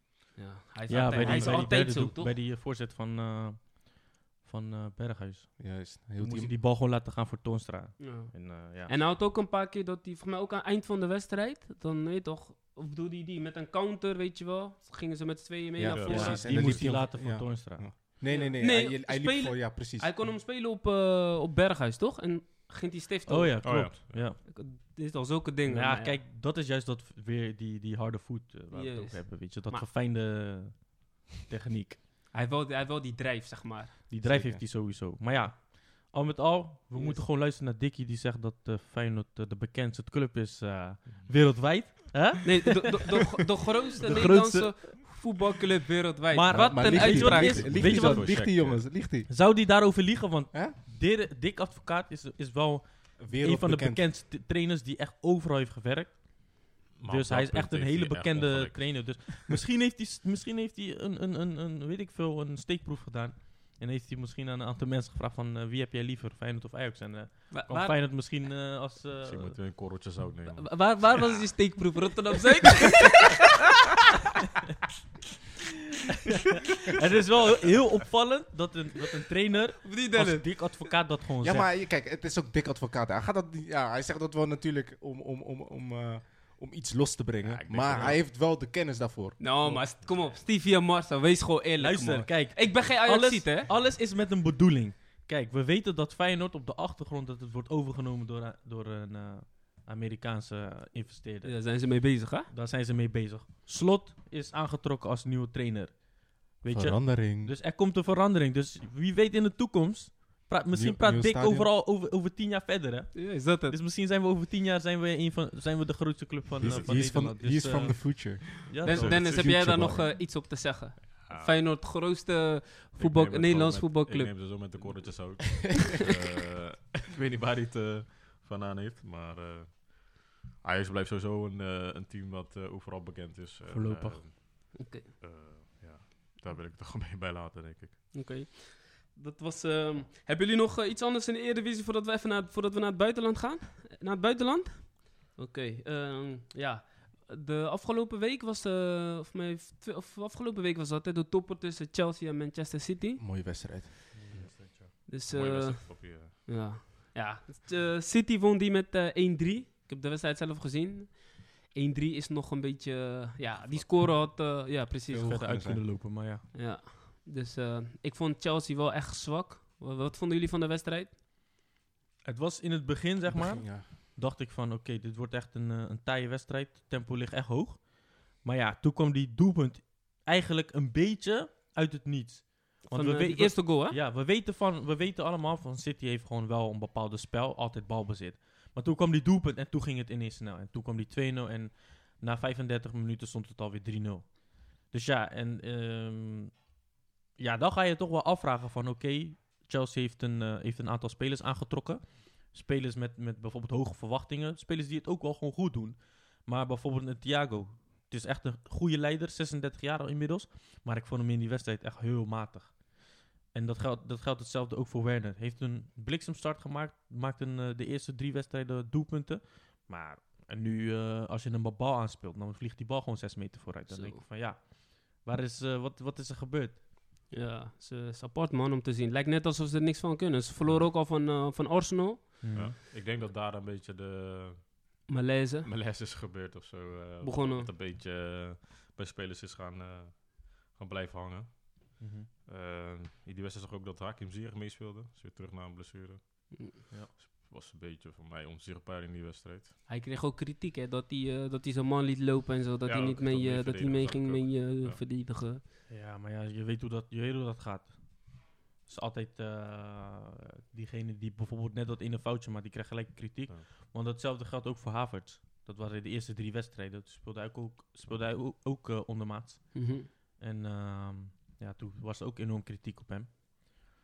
Ja, hij is Ja, bij altijd, die, hij is bij die altijd derde zo, doek- toch? Bij die eh, voorzet van, eh, van eh, Berghuis. Juist. Toen Heel moest hij team. die bal gewoon laten gaan voor Toonstra. Ja. En, eh, ja. En hij had ook een paar keer dat hij, volgens mij ook aan het eind van de wedstrijd, dan weet je toch, of bedoelde hij die met een counter, weet je wel, gingen ze met z'n tweeën mee Ja, naar ja, voren. Ja, precies. En die dan moest liep hij hij om- laten voor ja. Toonstra. Ja. Nee, nee, nee. Nee, hij, hij liep spelen- voor, ja, precies. Hij kon hem spelen op, eh, op Berghuis, toch? En ging die stift op. Oh ja, Oh ja. klopt. ja. Nou Dit is al zulke dingen. Ja, maar kijk, dat is juist dat v- weer die, die harde voet eh, waar we het Yes. over hebben. Weet je, dat Maar- verfijnde techniek. Hij heeft, wel, hij heeft wel die drijf, zeg maar. Die drijf Zeker. heeft hij sowieso. Maar ja, al met al, we Yes. moeten gewoon luisteren naar Dickie die zegt dat eh, Feyenoord eh, de bekendste club is eh, Mhm. wereldwijd. Hè? Nee, de, de, de, de grootste De Nederlandse voetbalclub wereldwijd. Maar- wat maar een ligt hij- uitspraak ligt is. hij- Ligt Weet hij je dan? wat- Ligt hij, jongens? Ligt hij? Zou die daarover liegen? Want Hè? Dirk Dick Advocaat is, is wel een van de Wereldbekend. bekendste t- trainers die echt overal heeft gewerkt. maar dus op hij dat is echt punt een heeft hele hij echt bekende ongelijk. trainer. Dus misschien heeft hij, s- misschien heeft hij een, een, een, een, weet ik veel, een steekproef gedaan. En heeft hij misschien aan een aantal mensen gevraagd van eh, wie heb jij liever, Feyenoord of Ajax? En eh Wa- kan waar, Feyenoord misschien eh, als... eh, Misschien moeten we een korreltje zout nemen. wa- waar, waar was die steekproef? Rotterdam Zuid? het is wel heel- heel opvallend dat een, dat een trainer of die als Dylan? Dick Advocaat dat gewoon Ja, zegt. maar je- kijk, het is ook dik advocaat. Hij, gaat dat, niet- ja, hij zegt dat wel natuurlijk om, om, om, om, eh, om iets los te brengen. Ja, ik denk maar dat hij heeft wel de kennis daarvoor. Nou, maar st- kom op. Stevie en Marcel, wees gewoon eerlijk. Luister, man. kijk. Ik ben geen alles, Ajaxiet, hè? alles is met een bedoeling. Kijk, we weten dat Feyenoord op de achtergrond dat het wordt overgenomen door, a- door een eh, Amerikaanse eh, investeerder. Daar zijn ze mee bezig, hè? Daar zijn ze mee bezig. Slot is aangetrokken als nieuwe trainer. Weet je? Verandering. Dus er komt een verandering. Dus wie weet in de toekomst. praat- misschien Nieuw- praat nieuw Dick stadion. overal over, over tien jaar verder. Hè? Ja, is dat het? Dus misschien zijn we over tien jaar zijn we een van, zijn we de grootste club van, eh, He is- van he is van Nederland. he is Dus, from eh, the future. ja, Den- toch. zo. Dennis, heb jij daar nog YouTuber. eh, iets op te zeggen? Ja, Feyenoord, grootste ik voetbal, neem het Nederlands gewoon met- voetbalclub. Ik neem ze zo met een korreltje zout. Eh, ik weet niet waar hij het eh, vandaan heeft, maar eh Ajax blijft sowieso een, eh, een team wat eh, overal bekend is. En, Voorlopig. eh, Oké. eh, ja, daar wil ik het toch mee bij laten, denk ik. Oké. Dat was. ehm, hebben jullie nog eh, iets anders in de Eredivisie voordat we even naar, voordat we naar het buitenland gaan? Eh, Naar het buitenland? Oké. ehm, ja. De afgelopen week was de, of, mij heeft twe- of afgelopen week was dat hè, de topper tussen Chelsea en Manchester City. Mooie wedstrijd. Dus Mooie eh, wedstrijd op je- ja, ja. Eh, City won die met eh, 1-3. Ik heb de wedstrijd zelf gezien. 1-3 is nog een beetje, eh, ja, die score had, eh, ja, precies. Veel Vet uit zijn. kunnen lopen, maar ja. Ja, dus eh, ik vond Chelsea wel echt zwak. Wa- Wat vonden jullie van de wedstrijd? Het was in het begin, zeg maar. Ja. dacht ik van, oké, dit wordt echt een, eh, een taaie wedstrijd. Tempo ligt echt hoog. Maar ja, toen kwam die doelpunt eigenlijk een beetje uit het niets. Van we eh, weten- die eerste goal, hè? Ja, we weten, van, we weten allemaal van City heeft gewoon wel een bepaalde spel, altijd balbezit. Maar toen kwam die doelpunt en toen ging het ineens snel. En toen kwam die 2-0 en na 35 minuten stond het alweer 3-0. Dus ja, en ehm, ja, dan ga je toch wel afvragen van oké, Chelsea heeft een, eh, heeft een aantal spelers aangetrokken. Spelers met, met bijvoorbeeld hoge verwachtingen. Spelers die het ook wel gewoon goed doen. Maar bijvoorbeeld een Thiago. Het is echt een goede leider, 36 jaar al inmiddels. Maar ik vond hem in die wedstrijd echt heel matig. En dat geldt, dat geldt hetzelfde ook voor Werner. Heeft een bliksemstart gemaakt. Maakt een, eh, de eerste drie wedstrijden doelpunten. Maar en nu, eh, als je een bal aanspeelt, dan vliegt die bal gewoon 6 meter vooruit. Dan Zo. denk ik van ja, waar is, eh, wat, wat is er gebeurd? Ja, ze is apart man om te zien. Lijkt net alsof ze er niks van kunnen. Ze verloren ook al van, eh, van Arsenal. Ja. Ik denk dat daar een beetje de Malaise. MLS is gebeurd of zo. eh, Begonnen. Dat een beetje eh, bij spelers is gaan, eh, gaan blijven hangen. Mhm. Eh, in die wedstrijd zag ik ook dat Hakim Ziyech meespeelde. Is weer terug na een blessure. Ja. Was een beetje voor mij onzichtbaar in die wedstrijd. Hij kreeg ook kritiek, hè, dat hij, eh, dat hij zijn man liet lopen en zo. Dat Ja, hij ook niet dat mee, eh, dat hij meeverdedigen mee zag ik ging ook. mee, eh, Ja. verdedigen. Ja, maar ja, je weet hoe dat, je weet hoe dat gaat. Het is altijd eh, diegene die bijvoorbeeld net dat ene foutje maakt, die krijgt gelijk kritiek. Ja. Want datzelfde geldt ook voor Havertz. Dat waren de eerste drie wedstrijden. Toen speelde hij ook- ook, speelde hij ook, ook eh, ondermaats. Mhm. En ehm, ja, toen was er ook enorm kritiek op hem.